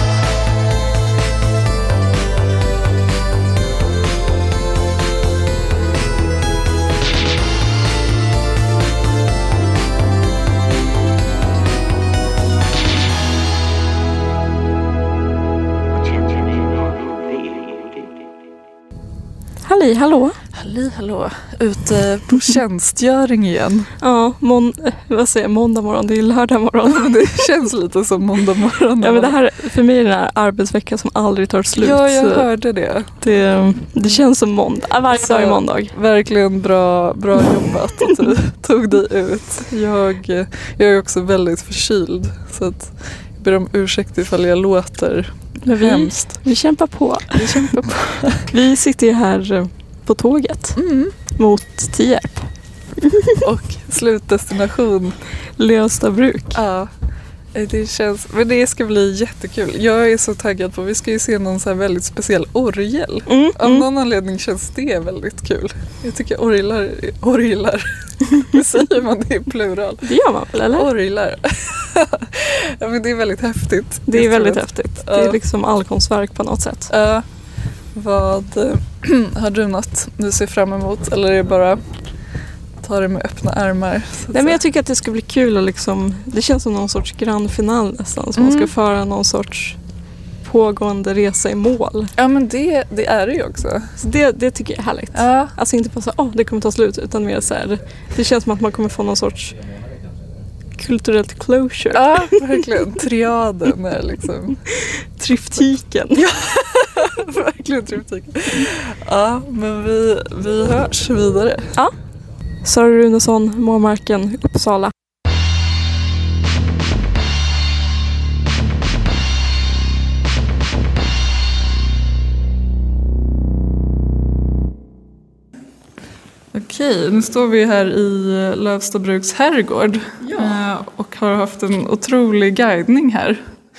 Och kände mig väldigt Halli hallå! Halli hallå! eh, Ute på tjänstgöring igen. Ja, mon- eh, vad säger jag, måndag morgon, det är ju lördag morgon. Men det känns lite som måndag morgon. Ja men det här, för mig är det den här arbetsveckan som aldrig tar slut. ja, jag så hörde det. det, mm. det känns som måndag, Ah, varje Så- dag är måndag. Verkligen bra, bra jobbat att du tog dig ut. Jag, eh, jag är också väldigt förkyld så att jag ber om ursäkt ifall jag låter Men vi, hemskt. vi kämpar på. Jag kämpar på. Vi sitter ju här eh, på tåget Mm. mot Tierp, Och slutdestination Lövstabruk. Ja, det känns... Men det ska bli jättekul. Jag är så taggad på... Vi ska ju se någon så här väldigt speciell orgel. Mm, Av mm. någon anledning känns det väldigt kul. Jag tycker orglar... Orglar? Hur säger man det i plural? Det gör man väl eller? Orglar. ja, men det är väldigt häftigt. det är väldigt instrument. häftigt. Det är Ja. liksom allkonstverk på något sätt. Ja. Vad... har du något du ser fram emot? Eller är det bara... Ta det med öppna armar. så att Nej, men jag säga? tycker att det ska bli kul att liksom, det känns som någon sorts grand final nästan. Så man Mm. ska föra någon sorts pågående resa i mål. Ja men det, det är det ju också. Så det, det tycker jag är härligt. Ja, Alltså inte bara så åh oh, det kommer ta slut, utan mer så här, det känns som att man kommer få någon sorts kulturellt closure. Ja, verkligen. Triaden är liksom Triptyken. verkligen triptyken. Ja, men vi, vi hörs vidare. Sara Runesson, Måmarken, Uppsala. Okej, nu står vi här i Lövstabruks herrgård eh, och har haft en otrolig guidning här.